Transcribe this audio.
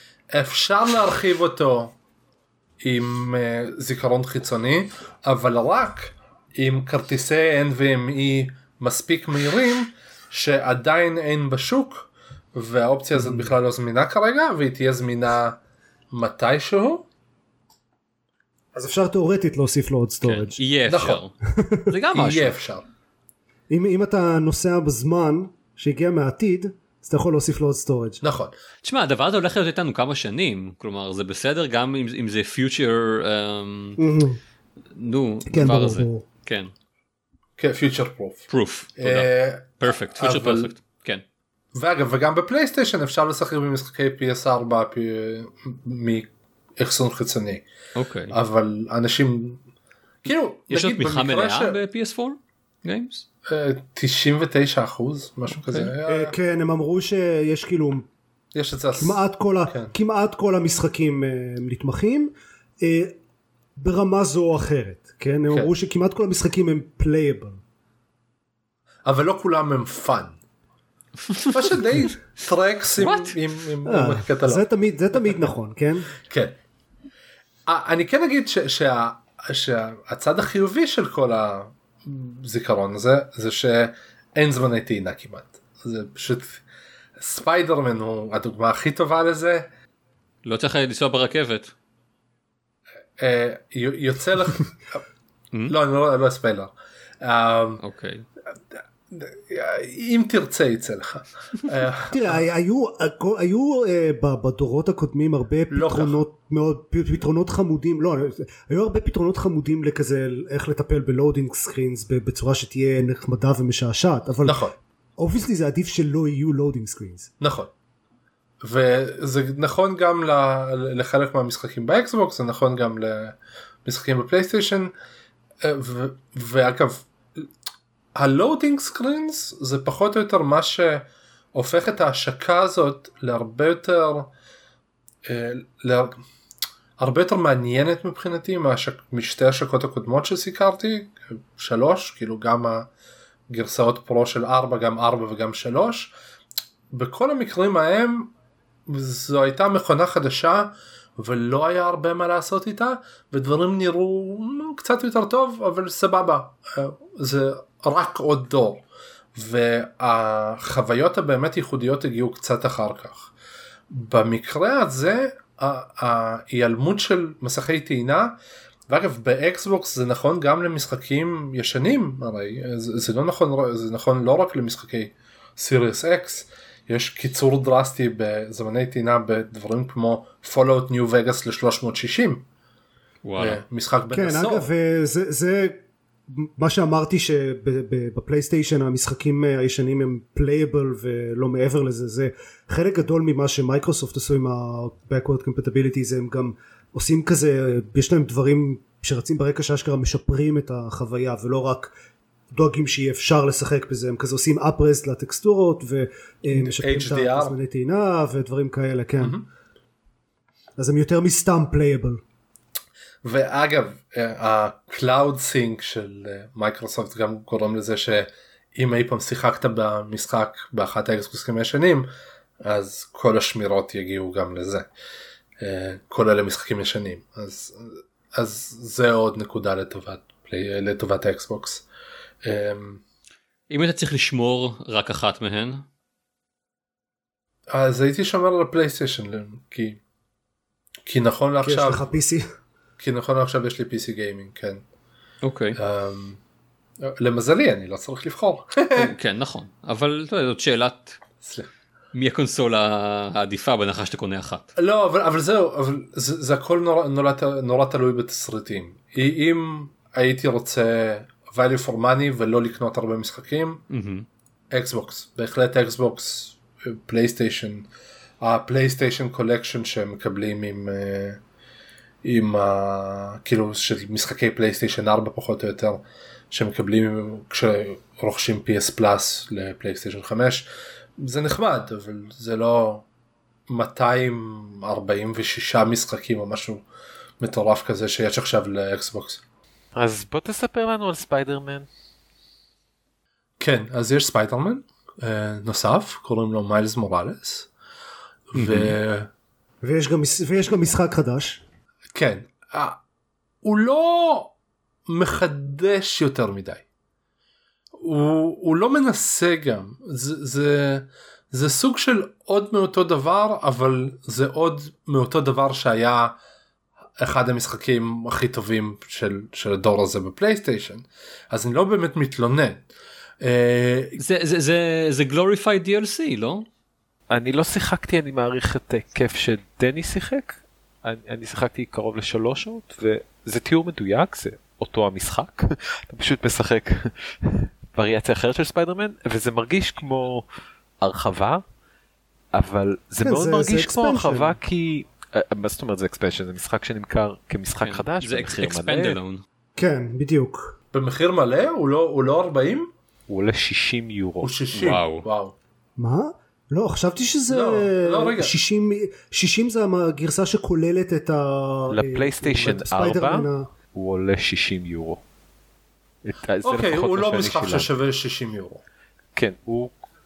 אפשר להרחיב אותו עם אה, זיכרון חיצוני אבל רק עם כרטיסי NVMe מספיק מהירים שעדיין אין בשוק והאופציה הזאת בכלל לא זמינה כרגע והיא תהיה זמינה מתישהו אז אפשר תאורטית להוסיף לו עוד כן, סטורג'. יהיה אפשר. נכון. זה גם משהו. יהיה אפשר. אם, אם אתה נוסע בזמן שהגיע מהעתיד אז אתה יכול להוסיף לו עוד סטורג'. נכון תשמע הדבר הזה הולך להיות איתנו כמה שנים כלומר זה בסדר גם אם, אם זה future um, נו כן הדבר ברור הזה ברור. כן כן פיוטר פרוף. proof תודה perfect future אבל- perfect כן ואגב וגם בפלייסטיישן אפשר לשחק במשחקי PS4 פ- מאחסון חיצוני אוקיי אבל אנשים כאילו יש לו נגיד תמיכה מלאה ש- ב-PS4 גיימס אה, 99 אחוז משהו כזה אה, כן הם אמרו שיש כאילו יש את זה כמעט כל, ה, כן. כמעט כל המשחקים אה, נתמכים אה, ברמה זו או אחרת כן הם כן. אמרו שכמעט כל המשחקים הם פלייבל אבל לא כולם הם פאן. מה שדי טרקס עם-. זה תמיד זה תמיד נכון כן כן. אה, אני כן אגיד ש- שה- שהצד החיובי של כל הזיכרון הזה זה אין זמני טעינה כמעט. זה פשוט ספיידרמן הוא הדוגמה הכי טובה לזה. לא צריך לנסוע ברכבת. אה, יוצא לך לא אני לא ספיילר. אה, אוקיי. אם תרצה יצא לך. תראה היו היו אה, בדורות הקודמים הרבה לא פתרונות מאוד פתרונות חמודים לא היו הרבה פתרונות חמודים לכזה איך לטפל בלואודינג סקרינס בצורה שתהיה נחמדה ומשעשעת אבל נכון. אובייסלי זה עדיף שלא יהיו לואודינג סקרינס. נכון. וזה נכון גם לחלק מהמשחקים באקסבוקס זה נכון גם למשחקים בפלייסטיישן אה, ואגב הלואודינג סקרינס זה פחות או יותר מה שהופך את ההשקה הזאת להרבה יותר אה, לה, הרבה יותר מעניינת מבחינתי מהשק, משתי השקות הקודמות שסיקרתי שלוש כאילו גם הגרסאות פרו של ארבע גם ארבע וגם שלוש. בכל המקרים ההם זו הייתה מכונה חדשה ולא היה הרבה מה לעשות איתה ודברים נראו קצת יותר טוב אבל סבבה. אה, זה רק עוד דור והחוויות הבאמת ייחודיות הגיעו קצת אחר כך. במקרה הזה ההיעלמות של מסכי טעינה ואגב באקסבוקס זה נכון גם למשחקים ישנים הרי זה, זה לא נכון זה נכון לא רק למשחקי סיריוס אקס יש קיצור דרסטי בזמני טעינה בדברים כמו פולאוט ניו וגאס ל-360. משחק בן כן, עשור. אגב זה, זה מה שאמרתי שבפלייסטיישן המשחקים הישנים הם פלייבל ולא מעבר לזה זה חלק גדול ממה שמייקרוסופט עשו עם ה-Backward Compatibility זה הם גם עושים כזה יש להם דברים שרצים ברקע שאשכרה משפרים את החוויה ולא רק דואגים שיהיה אפשר לשחק בזה הם כזה עושים אפרסט לטקסטורות ומשפרים את הזמני טעינה ודברים כאלה כן mm-hmm. אז הם יותר מסתם פלייבל. ואגב ה-cloud sync של אה, מייקרוסופט גם גורם לזה שאם אי פעם שיחקת במשחק באחת האקסקוסים הישנים אז כל השמירות יגיעו גם לזה אה, כל אלה משחקים ישנים. אז אז זה עוד נקודה לטובת לטובת האקסבוקס. אה, אם אתה צריך לשמור רק אחת מהן? אז הייתי שומר על הפלייסטיישן כי כי נכון לעכשיו יש לך PC כי נכון עכשיו יש לי PC גיימינג כן. אוקיי. Um, למזלי אני לא צריך לבחור. כן נכון אבל זאת שאלת מי הקונסולה העדיפה בהנחה שאתה קונה אחת. לא אבל, אבל זהו אבל זה, זה הכל נורא, נורא, נורא תלוי בתסריטים אם הייתי רוצה value for money ולא לקנות הרבה משחקים אקסבוקס mm-hmm. בהחלט אקסבוקס פלייסטיישן הפלייסטיישן קולקשן שהם מקבלים עם. Uh, עם ה... כאילו של משחקי פלייסטיישן 4 פחות או יותר שמקבלים כשרוכשים PS פלאס לפלייסטיישן 5 זה נחמד אבל זה לא 246 משחקים או משהו מטורף כזה שיש עכשיו לאקסבוקס. אז בוא תספר לנו על ספיידרמן. כן אז יש ספיידרמן אה, נוסף קוראים לו מיילס מוראלס. ו... ויש גם, ויש גם משחק חדש. כן. הוא לא מחדש יותר מדי. הוא, הוא לא מנסה גם. זה, זה, זה סוג של עוד מאותו דבר אבל זה עוד מאותו דבר שהיה אחד המשחקים הכי טובים של, של הדור הזה בפלייסטיישן אז אני לא באמת מתלונן. אה, זה זה זה זה glorified DLC לא? אני לא שיחקתי אני מעריך את כיף שדני שיחק אני, אני שיחקתי קרוב לשלוש שעות וזה תיאור מדויק זה אותו המשחק. אתה פשוט משחק וריאציה אחרת של ספיידרמן וזה מרגיש כמו הרחבה אבל זה כן, מאוד זה, מרגיש זה כמו הרחבה כי אה, מה זאת אומרת זה אקספנשן זה משחק שנמכר כמשחק כן, חדש זה אקספנדלון כן בדיוק. במחיר מלא? הוא לא הוא לא 40 הוא עולה 60 יורו. הוא 60 וואו. וואו. מה לא חשבתי שזה לא, לא, 60 60 זה הגרסה שכוללת את ה... לפלייסטיישן 4 הוא עולה 60 יורו. אוקיי הוא לא משחק ששווה 60 יורו. כן הוא